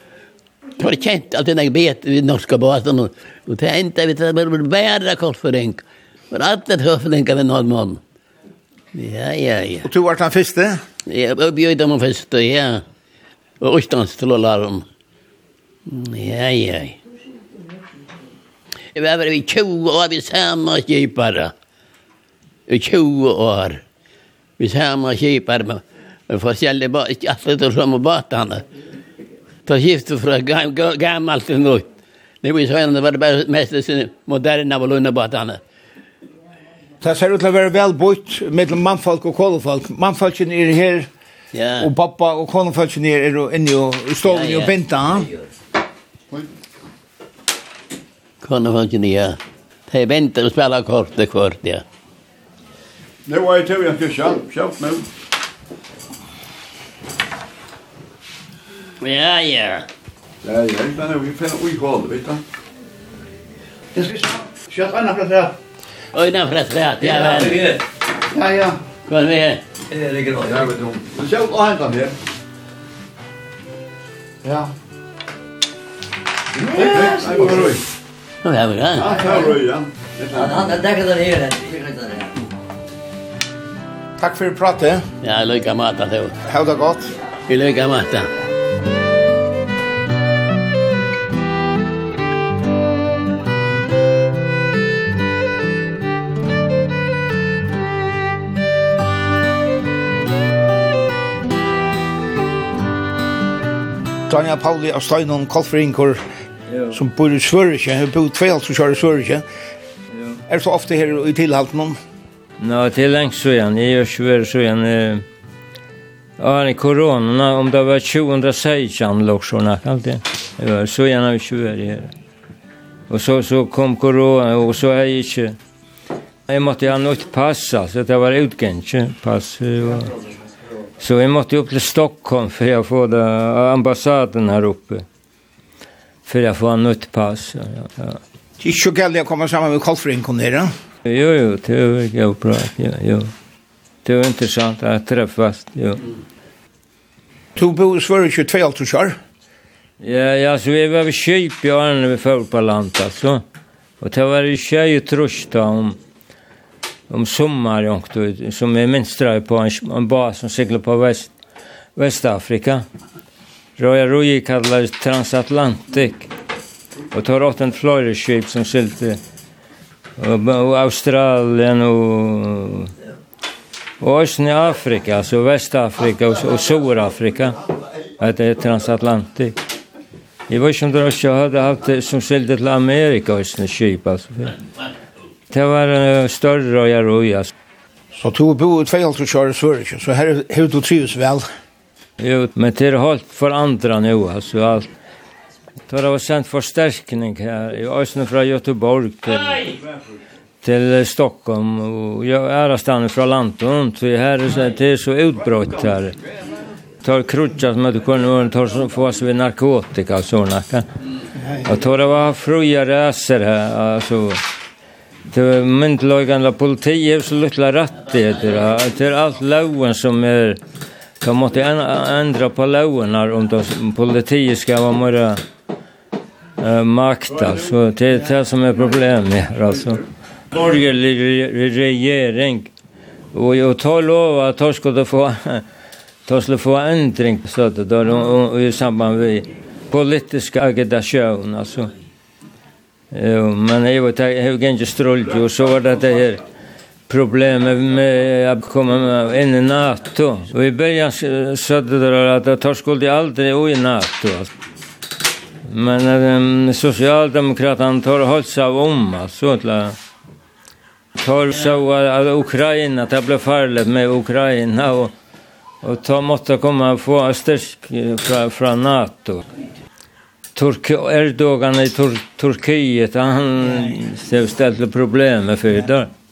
Det var kjent at jeg bet vid norska basen, og det enda vi det var bare kolfring. Men alt det høflinga ved normannene. Ja, ja, ja. Og du var den første? Ja, jeg bjøy dem første, ja. Og utenstål og larm. Ja, ja, ja. Jeg var bare i 20 år, vi samme kjipare. I 20 år. Vi samme kjipare med, med forskjellige båter, alle de samme båtene. Da skiftet fra gam, gammelt til nytt. Det var sånn, det var bare mest moderne av lønnebåtene. Det ser ut til å være vel bort mellom mannfolk og kålefolk. Mannfolken er her, ja. og pappa og kålefolken er inne i stålen Ja, og binta. Ja, ja kunne folk nya. De väntar och spelar kort och kort, ja. Nu var jag tur jag ska kört, kört nu. Ja, ja. Ja, ja, utan nu, vi finner ui håll, vet du. Jag ska kört ena från träd. Oj, den från ja, väl. Ja, ja. Kom med. Det ligger grann, jag vet om. Men kört och hämta mer. Ja. Ja, det var roligt. Nu är vi där. Ja, jag rör Det kan har täckt den här. Takk for pratet. Ja, lycka med att det. Ha det godt. Vi lycka med det. Tanja Pauli av Steinon Kolfringur, som bor i Sverige. hun bor tvei alt som kjører i Svørige. Er så ofte her i tilhalten om? Nå, til lengst så igjen, jeg gjør Svørige så igjen. Ja, i korona, om det var 2016 låg så nok alltid. Ja, så igjen av Svørige her. Og så, så kom korona, og så er jeg ikke... Jeg måtte ha något pass, altså det var utgänge pass. Så jeg måtte upp till Stockholm för jag får det ambassaden här uppe för att få en nytt pass. Ja, ja. Det är så gärna att komma samman med Kolfring kom. Ja? Jo, jo, det är ju bra. Ja, jo. Det är intressant att träffas. Jo. Du bor i Sverige 22 år. Ja, ja, så vi var vid Kjøpjaren när vi följde på land, alltså. Och det var ju tjej och trösta om, om sommar, som är minstra på en, en bas som seglar på väst, Västafrika. Royal Rui kallades Transatlantic och tar åt en flyer ship som sylte och Australien och och i Afrika, alltså Västafrika och, och Sydafrika. Att det är Transatlantic. Jag vet inte om det också hade haft som sylte till Amerika östra ship alltså. Det var en större och Roy alltså. Så tog bo i 2,5 år i Sverige, så här hur du trivs väl. Jo, men det är hållt för andra nu, alltså allt. Då det var sendt förstärkning här, i ösnen från Göteborg till, till Stockholm. Och jag är stannat från Lantun, så här är så, det är så utbrott här. Tar krutchat som att kunna så få oss vid narkotika och sådana. Och då var fria reser här, alltså. Det var myndlagande politi, så lyckla rättigheter. Det är allt loven som är... Er, så måste jag ändra på lagarna om de politiet ska vara mer uh, makt alltså. Det är det som är problemet här alltså. Borgerlig regering och jag tar lov att de skulle få de skulle få ändring på så att då i samband med politiska agitation alltså. Jo, men jag vet jag har inte strullt och så var det det här problemet med att komma in i NATO. Och i början sa det att jag skulle aldrig i NATO. Men um, Socialdemokraterna tar hållt sig av om alltså. till att Tar så att Ukraina, att det blev farligt med Ukraina och, och ta måste komma och få styrk från, från NATO. Turk Erdogan i Tur Turkiet, han ställde problem med för det.